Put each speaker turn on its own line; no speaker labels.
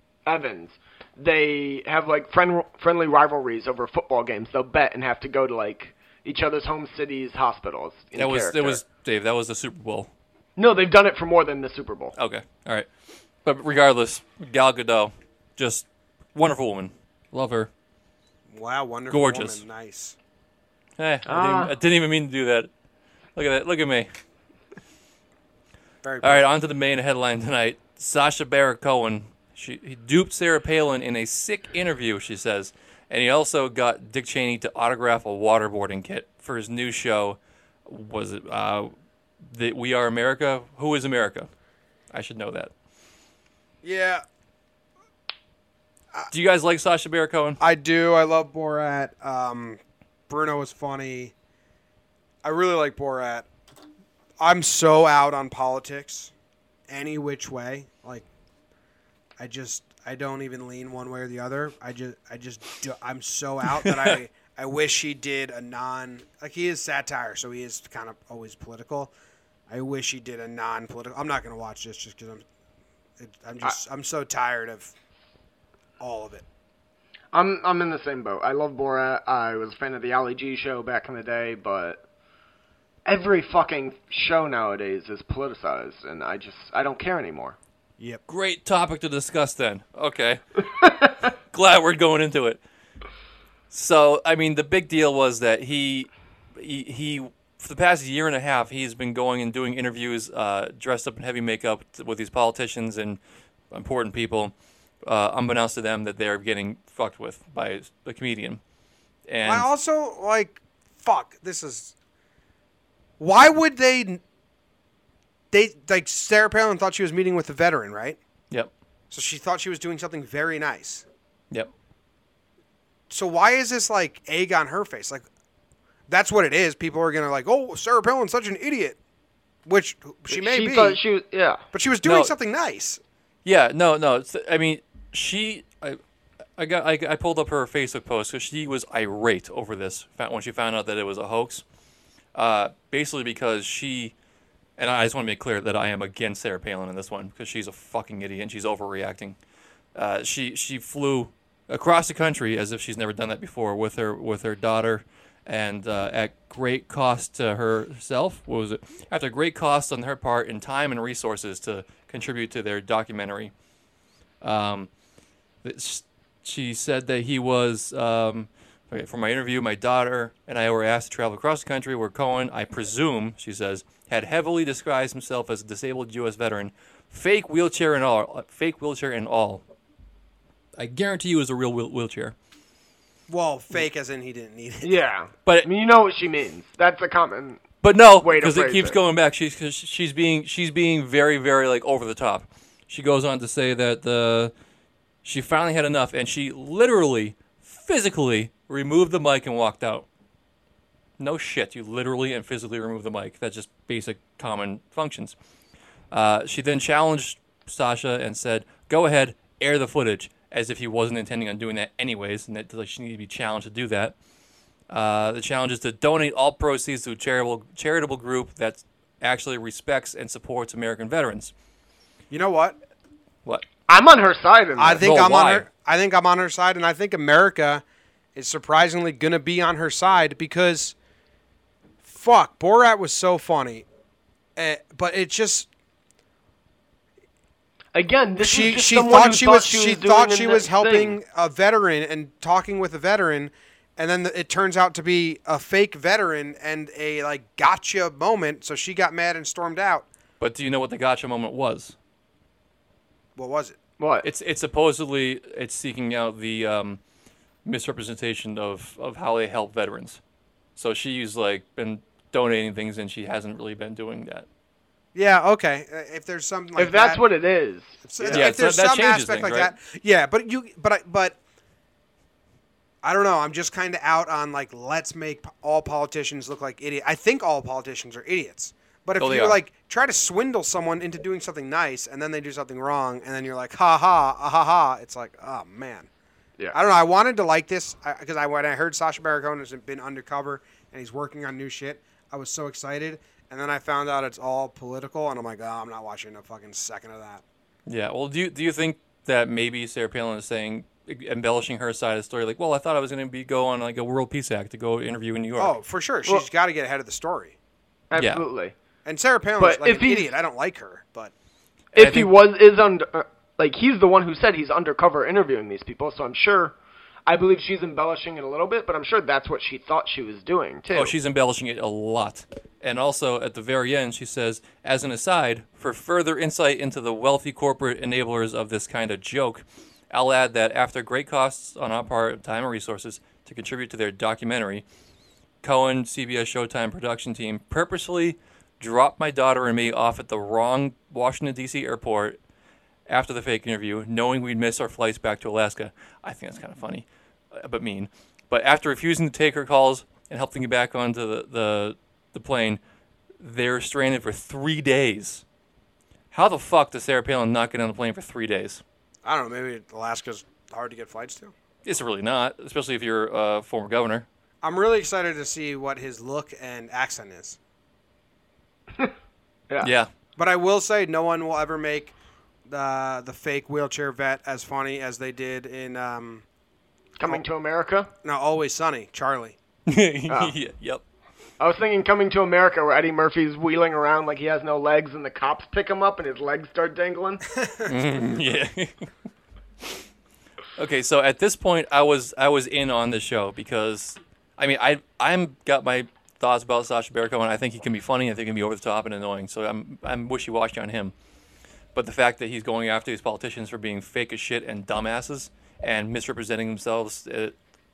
Evans, they have like friend, friendly rivalries over football games. They'll bet and have to go to like each other's home cities' hospitals. In
That was
character.
that was Dave. That was the Super Bowl.
no, they've done it for more than the Super Bowl.
Okay, all right. But regardless, Gal Gadot, just wonderful woman. Love her.
Wow, wonderful.
Gorgeous.
woman. Nice.
Eh, I, didn't, I didn't even mean to do that. Look at that. Look at me.
Very
All right, on to the main headline tonight. Sasha Baron Cohen, she he duped Sarah Palin in a sick interview, she says, and he also got Dick Cheney to autograph a waterboarding kit for his new show. Was it uh, the We Are America? Who is America? I should know that.
Yeah,
Do you guys like Sasha Baron Cohen?
I do. I love Borat. Um, Bruno was funny. I really like Borat. I'm so out on politics, any which way. Like, I just I don't even lean one way or the other. I just I just do, I'm so out that I I wish he did a non like he is satire, so he is kind of always political. I wish he did a non-political. I'm not gonna watch this just because I'm it, I'm just I'm so tired of all of it.
I'm I'm in the same boat. I love Borat. I was a fan of the Ali G show back in the day, but every fucking show nowadays is politicized, and I just I don't care anymore.
Yep.
Great topic to discuss then. Okay. Glad we're going into it. So, I mean, the big deal was that he, he, he for the past year and a half, he's been going and doing interviews uh, dressed up in heavy makeup t- with these politicians and important people, uh, unbeknownst to them that they're getting fucked with by a comedian. And
I also like fuck. This is why would they? They like Sarah Palin thought she was meeting with a veteran, right?
yep,
So she thought she was doing something very nice.
yep.
So why is this like egg on her face? Like that's what it is. People are gonna like, oh, Sarah Palin's such an idiot, which she may
she
be,
thought she was yeah.
but she was doing
No.
something nice.
Yeah, no, no. it's- I mean, she. I, I got. I, I pulled up her Facebook post because she was irate over this fa- when she found out that it was a hoax. Uh, basically, because she, and I just want to make clear that I am against Sarah Palin in this one because she's a fucking idiot and she's overreacting. Uh, she she flew across the country as if she's never done that before with her with her daughter, and uh, at great cost to herself. What was it? After great cost on her part in time and resources to contribute to their documentary. Um, that sh- she said that he was. Um, okay, for my interview, my daughter and I were asked to travel across the country where Cohen, I presume, she says, had heavily disguised himself as a disabled U.S. veteran, fake wheelchair and all. uh, Fake wheelchair and all. I guarantee you, it was a real wheel- wheelchair.
Well, fake as in he didn't need it.
Yeah,
But-
I mean you know what she means. That's a common
But no,
Way to
because it
phrase
keeps
it.
going back. She's 'cause she's being she's being very very like over the top. She goes on to say that the She finally had enough, and she literally, physically removed the mic and walked out. No shit, you literally and physically remove the mic. That's just basic common functions. Uh, she then challenged Sasha and said, "Go ahead, air the footage," as if he wasn't intending on doing that anyways, and that like, she needed to be challenged to do that. Uh, the challenge is to donate all proceeds to a charitable charitable group that actually respects and supports American veterans.
You know what?
What?
I'm on her side in
I
this.
think
No,
I'm
why?
on her. I think I'm on her side, and I think America is surprisingly gonna be on her side because, fuck, Borat was so funny, Eh, but it just
Again, this is
she
just
she
someone who
thought she was
she,
she
was doing
thought
the
she was
next
helping
thing.
a veteran and talking with a veteran, and then it turns out to be a fake veteran and a like gotcha moment. So she got mad and stormed out.
But do you know what the gotcha moment was?
What was it?
What?
It's it's supposedly it's seeking out the um, misrepresentation of of how they help veterans. So she's like been donating things, and she hasn't really been doing that.
Yeah. Okay. Uh, If there's something like
if that's
that,
what it is.
So if-
Yeah,
if there's
so that
some
changes
aspect
things,
like
right?
that, yeah. But you, but I, but I don't know. I'm just kind of out on like let's make p- all politicians look like idiots. I think all politicians are idiots. But if
Oh, they
you
are.
like try to swindle someone into doing something nice and then they do something wrong and then you're like ha ha ah, ha ha, it's like oh man.
Yeah.
I don't know. I wanted to like this because I when I heard Sasha Baron has been undercover and he's working on new shit, I was so excited. And then I found out it's all political, and I'm like, oh, I'm not watching a fucking second of that.
Yeah. Well, do you, do you think that maybe Sarah Palin is saying embellishing her side of the story? Like, well, I thought I was going to be go on like a World Peace Act to go interview in New York.
Oh, for sure. She's got to get ahead of the story.
Absolutely.
And Sarah Palin's
But
like
if
an
he's-
idiot. I don't like her, but
I
If he
think-
was is under uh, like he's the one who said he's undercover interviewing these people, so I'm sure I believe she's embellishing it a little bit, but I'm sure that's what she thought she was doing too.
Oh, she's embellishing it a lot. And also at the very end, she says, as an aside, for further insight into the wealthy corporate enablers of this kind of joke, I'll add that after great costs on our part of time and resources to contribute to their documentary, Cohen CBS Showtime production team purposely dropped my daughter and me off at the wrong Washington, D.C. airport after the fake interview, knowing we'd miss our flights back to Alaska. I think that's kind of funny, uh, but mean. But after refusing to take her calls and helping get back onto the, the, the plane, they're stranded for three days. How the fuck does Sarah Palin not get on the plane for three days?
I don't know. Maybe Alaska's hard to get flights to.
It's really not, especially if you're a former governor.
I'm really excited to see what his look and accent is.
Yeah.
But I will say, no one will ever make the the fake wheelchair vet as funny as they did in um,
coming to America.
now Always Sunny, Charlie.
yeah. Yep.
I was thinking coming to America where Eddie Murphy's wheeling around like he has no legs and the cops pick him up and his legs start dangling.
Yeah. okay, so at this point, I was I was in on the show because I mean I I'm got my thoughts about Sasha Baron Cohen. I think he can be funny. I think he can be over the top and annoying. So I'm I'm wishy washy on him. But the fact that he's going after these politicians for being fake as shit and dumbasses and misrepresenting themselves, uh